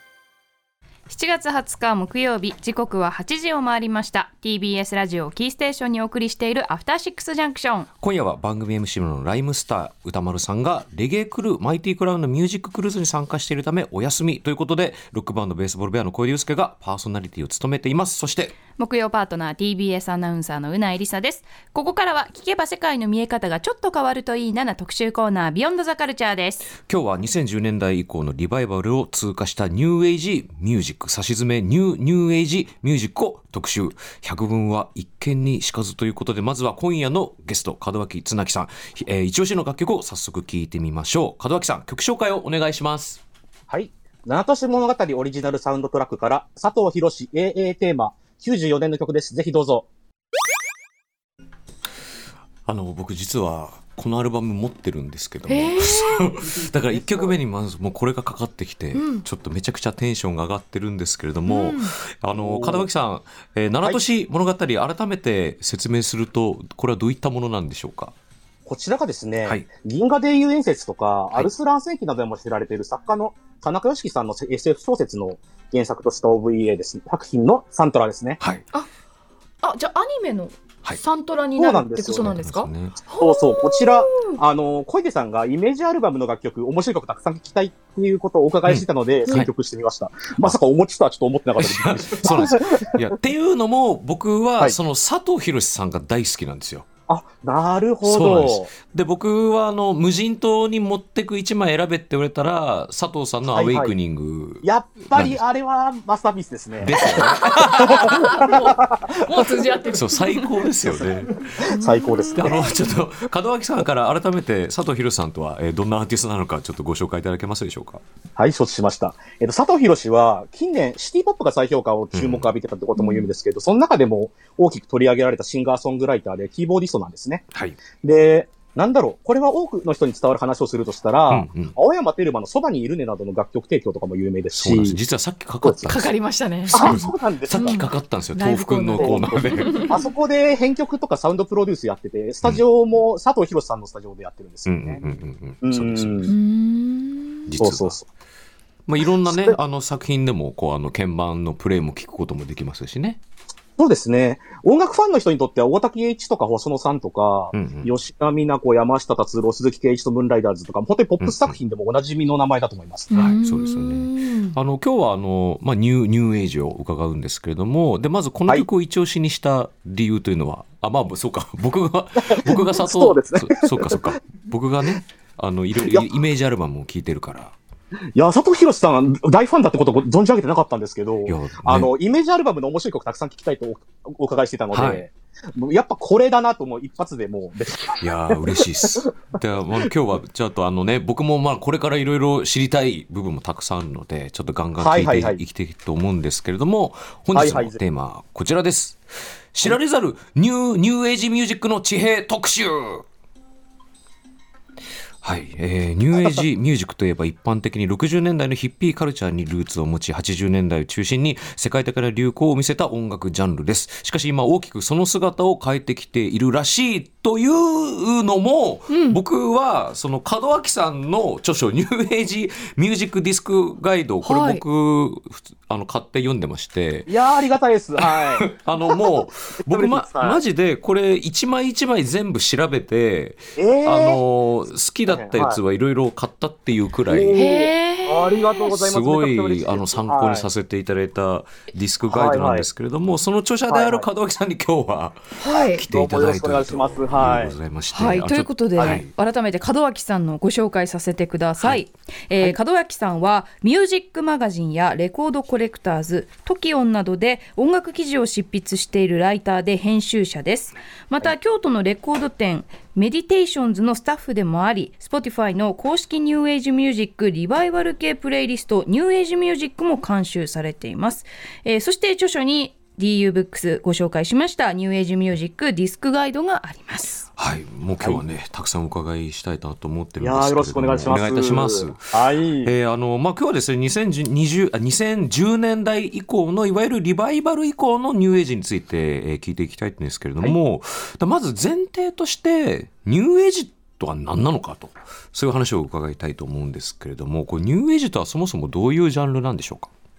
月20日木曜日時刻は8時を回りました TBS ラジオをキーステーションにお送りしているアフターシックスジャンクション今夜は番組 MC のライムスター歌丸さんがレゲエクルーマイティクラウンのミュージッククルーズに参加しているためお休みということでロックバンドベースボールベアの小出祐介がパーソナリティを務めていますそして木曜パートナー TBS アナウンサーのうなえりさですここからは聞けば世界の見え方がちょっと変わるといいなな特集コーナービヨンドザカルチャーです今日は2010年代以降のリバイバルを通過したニューエイジミュージック差し詰めニューニューエイジミュージックを特集百聞は一見にしかずということでまずは今夜のゲスト門脇綱木さん、えー、一押しの楽曲を早速聴いてみましょう門脇さん曲紹介をお願いしますはい。七都市物語オリジナルサウンドトラックから、佐藤博士 AA テーマ、94年の曲です。ぜひどうぞ。あの僕実はこのアルバム持ってるんですけども、そう だから1曲目にまずもうこれがかかってきて、ちょっとめちゃくちゃテンションが上がってるんですけれども、あの門脇さん、えー、七年物語、改めて説明するとこれはどういったものなんでしょうかこちらがですね、はい銀河伝遊伝説とか、いアルスラン世紀などでも知られている作家の田中良樹さんの SF 小説の原作とした OVA です、ね。作品のサントラですね。はいあじゃあアニメのはいサントラにななるそうなるっんでてすこよとなんですかねそうそう、こちら、あの、小池さんがイメージアルバムの楽曲、面白い曲たくさん聴きたいっていうことをお伺いしてたので、ん選曲してみました。まさかお持ちとはちょっと思ってなかったです。 そうなんですいやっていうのも僕は、はいその佐藤博さんが大好きなんですよあ、なるほそうなんでど。すで僕はあの無人島に持ってく1枚選べって言われたら佐藤さんの「アウェイクニング」やっぱりあれはマスターピースですね。ですよねもう通じ合ってるそう最高ですよね。最高ですでねあ。のちょっと門脇さんから改めて佐藤博さんとは、えーどんなアーティストなのかちょっとご紹介いただけますでしょうか。はい、承知しました。えっと、佐藤博士は、近年、シティポップが再評価を注目を浴びてたってことも有名ですけど、その中でも大きく取り上げられたシンガーソングライターで、キーボーディストなんですね。はい。で、なんだろう、これは多くの人に伝わる話をするとしたら、うんうん。青山テルマのそばにいるねなどの楽曲提供とかも有名ですそうなんです。し、実はさっきかかったんでかすか。りましたね そうなんあ、ですそうなんですさっかきかかったんですよ。うん豆腐くんのコーナーで。あそこで編曲とかサウンドプロデュースやってて、スタジオも佐藤博士さんのスタジオでやってるんですうんようんね。うんうん。そうです。んうーん実そうは。そうそう。まあいろんなねそれあの作品でもこうあの鍵盤のプレイも聞くこともできますしね。そうですね。音楽ファンの人にとっては、大滝栄一とか細野さんとか、うんうん。吉田美奈子、山下達郎、鈴木圭一とムーンライダーズとか、本当にポップス作品でもおなじみの名前だと思います。はいうーんそうですよあの今日はあのまあニューニューエイジを伺うんですけれども、でまずこの曲を一押しにした理由というのは、あまあそうか 僕 が僕が佐藤そうですねそそうかそうか僕がねあのいろいろイメージアルバムを聴いてるからいや、佐藤博さん、大ファンだってことをご存じ上げてなかったんですけど、いや、ねあの、イメージアルバムの面白い曲たくさん聞きたいとおお伺いしてたので、はいもうやっぱこれだなともう一発でもう出てきた、いやー嬉しいです。で、まあ、今日はちょっとあのね僕もまあこれからいろいろ知りたい部分もたくさんあるのでちょっとガンガン聞いはていいはいはいきたいと思うんですけれども本日はいのはいテーマはこちらです。知られざるニューニューエイジミュージックの地平特集はい、えーニューエイジミュージックといえば一般的に60年代のヒッピーカルチャーにルーツを持ち80年代を中心に世界的な流行を見せた音楽ジャンルですしかし今大きくその姿を変えてきているらしいというのも、僕はその門脇さんの著書「ニューエイジミュージックディスクガイド」こはれい僕、ふつあの買って読んでましていやーありがたいです。はい。あのもう僕、まはいマジでこれ一枚一枚全部調べて えー、あの好きだったやつはいろいろ買ったっていうくらい、はいへえありがとうございますす。ごめちゃくちゃ嬉しいですあの参考にさせていただいたディスクガイドなんですけれども、その著者である門脇さんに今日ははい来ていただいてどうもよろしくお願いしますはいございまして、はい、あということで、ちょっはい改めて門脇さんのご紹介させてください、えー門脇さんはミュージックマガジンやレコードコレクターズ TOKION などで音楽記事を執筆しているライターで編集者ですまた、京都のレコード店メディテーションズのスタッフでもあり Spotify の公式ニューエイジミュージックリバイバル系プレイリストニューエイジミュージックも監修されています、えーそして著書に DU ブックスご紹介しましたニューエイジミュージックディスクガイドがありますはいもう今日はね、たくさんお伺いしたいなと思ってるいんですけれどやもーよろしくお願いします。お願いいたします。はい。えーあのまあ、今日はですね2020あ2010年代以降のいわゆるリバイバル以降のニューエイジについて、えー聞いていきたいんですけれども、だまず前提としてニューエイジとは何なのかとそういう話を伺いたいと思うんですけれどもこれニューエイジとはそもそもどういうジャンルなんでしょうか